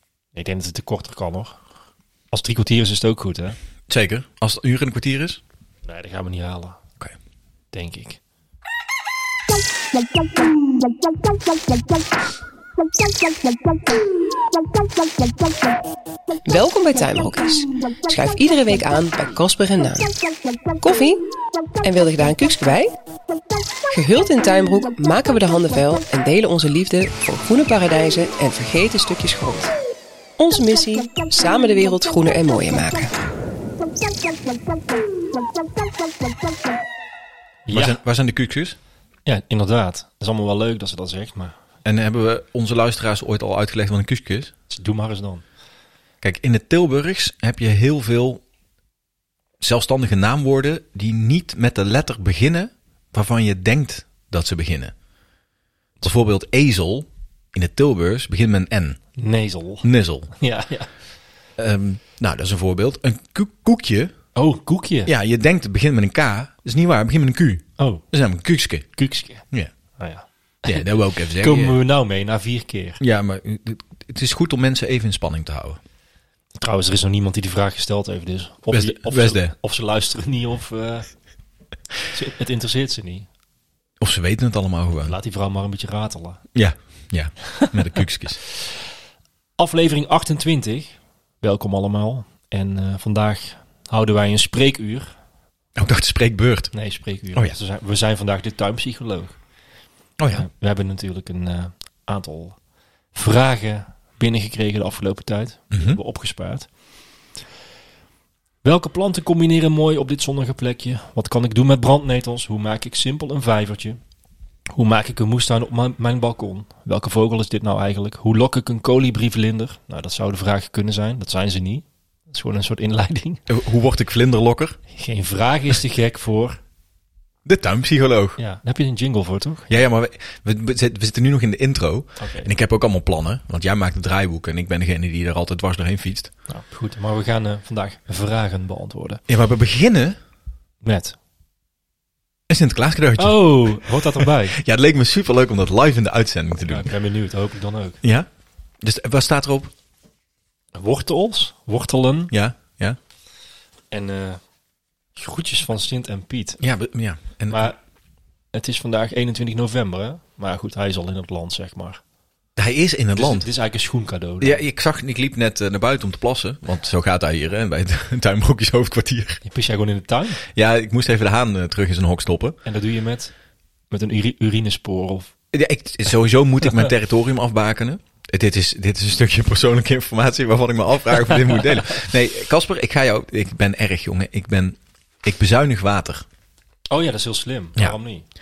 Ik denk dat het te korter kan hoor. Als het drie kwartier is, is het ook goed hè? Zeker. Als het een uur en een kwartier is. Nee, dat gaan we niet halen. Oké. Denk ik. Welkom bij Tuinbroekjes. Schuif iedere week aan bij Kasper en Naam. Koffie? En wilde je daar een kuksje bij? Gehuld in tuinbroek maken we de handen vuil en delen onze liefde voor groene paradijzen en vergeten stukjes grond. Onze missie: samen de wereld groener en mooier maken. Waar, Ja. zijn, waar zijn de kuksjes? ja, inderdaad. Dat is allemaal wel leuk dat ze dat zegt, maar En hebben we onze luisteraars ooit al uitgelegd wat een kuksje is? doe maar eens dan. Kijk, in het Tilburgs heb je heel veel zelfstandige naamwoorden die niet met de letter beginnen waarvan je denkt dat ze beginnen. Bijvoorbeeld ezel in het Tilburgs begint met een N. Nezel. Nizzle. Ja, ja. Ehm, nou, dat is een voorbeeld. Een koek- koekje. Oh, koekje. Ja, je denkt het begint met een K. Dat is niet waar, het begint met een Q. Oh, Dat is namelijk een kuksje. kuksje. Ja. Nou ja. ja, dat wil ik even zeggen. Komen we nou mee na vier keer? Ja, maar het- het is goed om mensen even in spanning te houden. Trouwens, er is nog niemand die die vraag gesteld heeft. Dus of, Best- die- of, best ze, hè. of ze luisteren niet of eh, ze- het interesseert ze niet. Of ze weten het allemaal gewoon. Laat die vrouw maar een beetje ratelen. Ja, ja. Met de kuksjes. Aflevering 28. Welkom allemaal. En eh, vandaag houden wij een spreekuur. Oh, ik dacht spreekbeurt. Nee, spreekuur. Oh ja. we, zijn, we zijn vandaag de tuinpsycholoog. Oh Eh, we hebben natuurlijk een eh, aantal vragen binnengekregen de afgelopen tijd. Die Mhm. hebben we opgespaard. Welke planten combineren mooi op dit zonnige plekje? Wat kan ik doen met brandnetels? Hoe maak ik simpel een vijvertje? Hoe maak ik een moestuin op mijn, mijn balkon? Welke vogel is dit nou eigenlijk? Hoe lok ik een kolibrievlinder? Nou, dat zou de vraag kunnen zijn. Dat zijn ze niet. Dat is gewoon een soort inleiding. Eh, Hoe word ik vlinderlokker? Geen vraag is te gek voor... De tuinpsycholoog. Ja, daar heb je een jingle voor, toch? Ja, ja, maar we, we, we zit- we zitten nu nog in de intro. Oké. En ik heb ook allemaal plannen. Want jij maakt het draaiboek en ik ben degene die er altijd dwars doorheen fietst. Nou, goed. Maar we gaan eh, vandaag vragen beantwoorden. Ja, maar we beginnen Met. een Sinterklaas cadeautje. Oh, hoort dat erbij? Ja, het leek me super leuk om dat live in de uitzending te doen. Nou, ik ben benieuwd, hoop ik dan ook. Ja? Dus eh, wat staat erop? Wortels, wortelen Ja, ja. en eh, groetjes van Sint en Piet. Ja, we- ja. En, Maar het is vandaag 21 november, hè? Maar goed, hij is al in het land, zeg maar. hij is in het Dus land. Het is eigenlijk een schoencadeau. dan. Ja, ik zag, ik liep net eh, naar buiten om te plassen. Want zo gaat hij hier, hè, bij het tuinbroekjes hoofdkwartier. Je pis jij gewoon in de tuin Ja, ik moest even de haan eh, terug in zijn hok stoppen. en dat doe je met, met een uri- urinespoor of... Ja, ik, sowieso moet ik mijn territorium afbakenen. Eh, Dit is, dit is een stukje persoonlijke informatie waarvan ik me afvraag of ik dit moet delen. Nee, Casper, ik ga jou. Ik ben erg, jongen. Ik ben. Ik bezuinig water. Oh ja, dat is heel slim. Ja. Waarom niet?